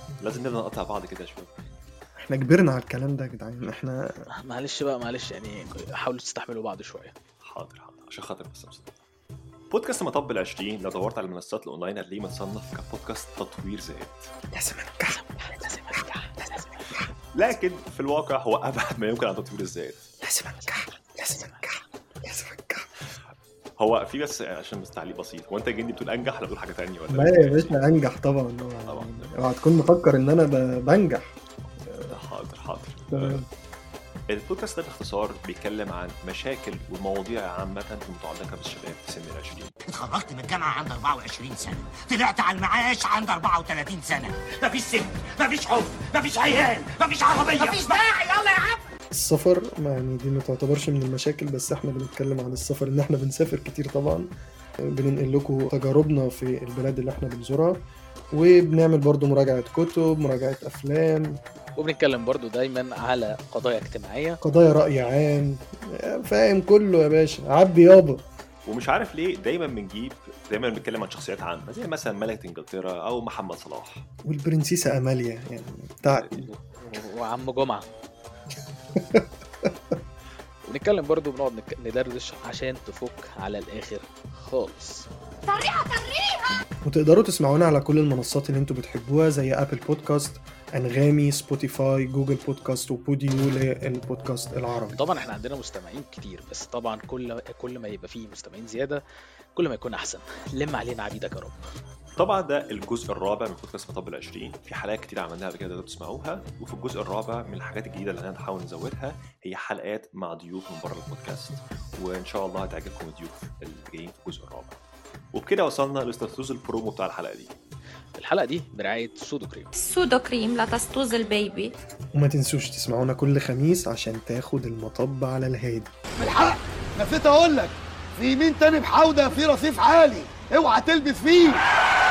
لازم نبدا نقطع بعض كده شويه احنا كبرنا على الكلام ده يا جدعان احنا معلش بقى معلش يعني حاولوا تستحملوا بعض شويه حاضر حاضر عشان خاطر بس يا مصطفى. بودكاست مطب العشرين لو دورت على المنصات الاونلاين هتلاقيه متصنف كبودكاست تطوير زائد لازم ننجح لازم أرجع، لازم أرجع، لكن في الواقع هو ابعد ما يمكن عن تطوير الزائد لازم ننجح لازم ننجح لازم ننجح هو في بس عشان بس تعليق بسيط هو انت جندي بتقول انجح ولا بتقول حاجه ثانيه ولا إيه؟ لا يا باشا انجح طبعا طبعاً. اوعى تكون مفكر ان انا ب- بنجح حاضر حاضر تمام. البودكاست ده باختصار بيتكلم عن مشاكل ومواضيع عامة المتعلقة بالشباب في سن العشرين اتخرجت من الجامعه عند 24 سنه طلعت على المعاش عند 34 سنه مفيش ست مفيش حب مفيش عيال مفيش عربيه مفيش داعي يلا يا عم السفر ما يعني دي ما تعتبرش من المشاكل بس احنا بنتكلم عن السفر ان احنا بنسافر كتير طبعا بننقل لكم تجاربنا في البلاد اللي احنا بنزورها وبنعمل برضو مراجعة كتب مراجعة أفلام وبنتكلم برضو دايما على قضايا اجتماعيه قضايا رأي عام فاهم كله يا باشا عبي يابا ومش عارف ليه دايما بنجيب دايما بنتكلم عن شخصيات عامة زي مثلا ملكة انجلترا او محمد صلاح والبرنسيسة أماليا يعني بتاعتي و- وعم جمعه وبنتكلم برضو بنقعد نك- ندردش عشان تفك على الاخر خالص وتقدروا تسمعونا على كل المنصات اللي انتوا بتحبوها زي أبل بودكاست أنغامي سبوتيفاي جوجل بودكاست وبوديو للبودكاست العربي طبعا احنا عندنا مستمعين كتير بس طبعا كل كل ما يبقى فيه مستمعين زياده كل ما يكون احسن لم علينا عبيدك يا رب طبعا ده الجزء الرابع من بودكاست مطب العشرين في حلقات كتير عملناها قبل كده تقدروا تسمعوها وفي الجزء الرابع من الحاجات الجديدة اللي هنحاول نزودها هي حلقات مع ضيوف من بره البودكاست وان شاء الله هتعجبكم الضيوف اللي جايين في الجزء الرابع وبكده وصلنا لاسترسوز البرومو بتاع الحلقة دي الحلقه دي برعايه سودو كريم سودو كريم لتستوز البيبي وما تنسوش تسمعونا كل خميس عشان تاخد المطب على الهادي الحق نفيت اقول لك في يمين تاني بحوده في رصيف عالي اوعى تلبس فيه